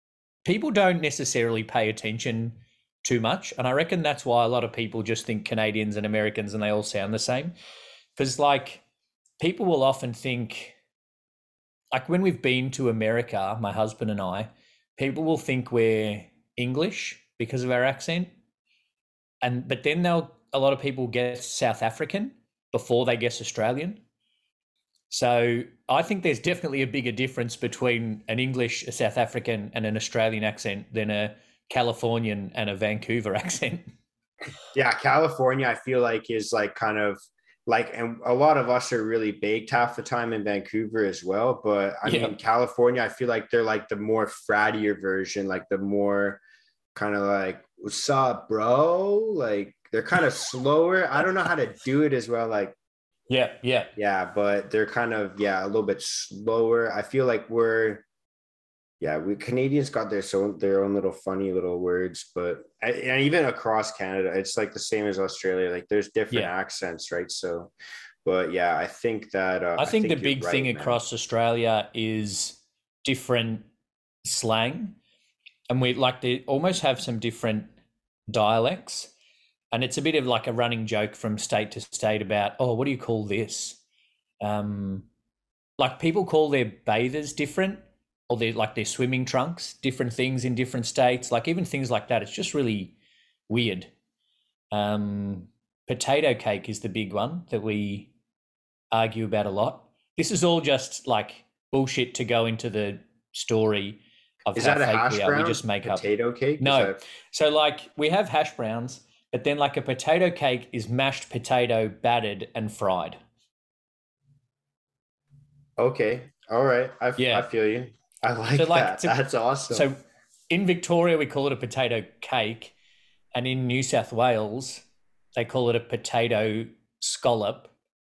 people don't necessarily pay attention too much. And I reckon that's why a lot of people just think Canadians and Americans and they all sound the same. Because, like, people will often think, like, when we've been to America, my husband and I, people will think we're English because of our accent. And, but then they'll, a lot of people guess South African before they guess Australian. So I think there's definitely a bigger difference between an English, a South African, and an Australian accent than a Californian and a Vancouver accent. Yeah, California, I feel like is like kind of like, and a lot of us are really baked half the time in Vancouver as well. But I yeah. mean, California, I feel like they're like the more frattier version, like the more kind of like, what's up, bro? Like they're kind of slower. I don't know how to do it as well. Like, yeah, yeah, yeah, but they're kind of, yeah, a little bit slower. I feel like we're, yeah, we Canadians got their so their own little funny little words, but and even across Canada, it's like the same as Australia. Like there's different yeah. accents, right? So, but yeah, I think that uh, I, think I think, the big right, thing man. across Australia is different slang, and we like they almost have some different dialects, and it's a bit of like a running joke from state to state about oh, what do you call this? Um, like people call their bathers different or their like their swimming trunks, different things in different states, like even things like that. It's just really weird. Um, potato cake is the big one that we argue about a lot. This is all just like bullshit to go into the story of is how fake we are. We just make potato up potato cake. No, that... so like we have hash browns, but then like a potato cake is mashed potato battered and fried. Okay, all right, I, yeah. I feel you. I like, so like that. To, That's awesome. So in Victoria, we call it a potato cake, and in New South Wales, they call it a potato scallop.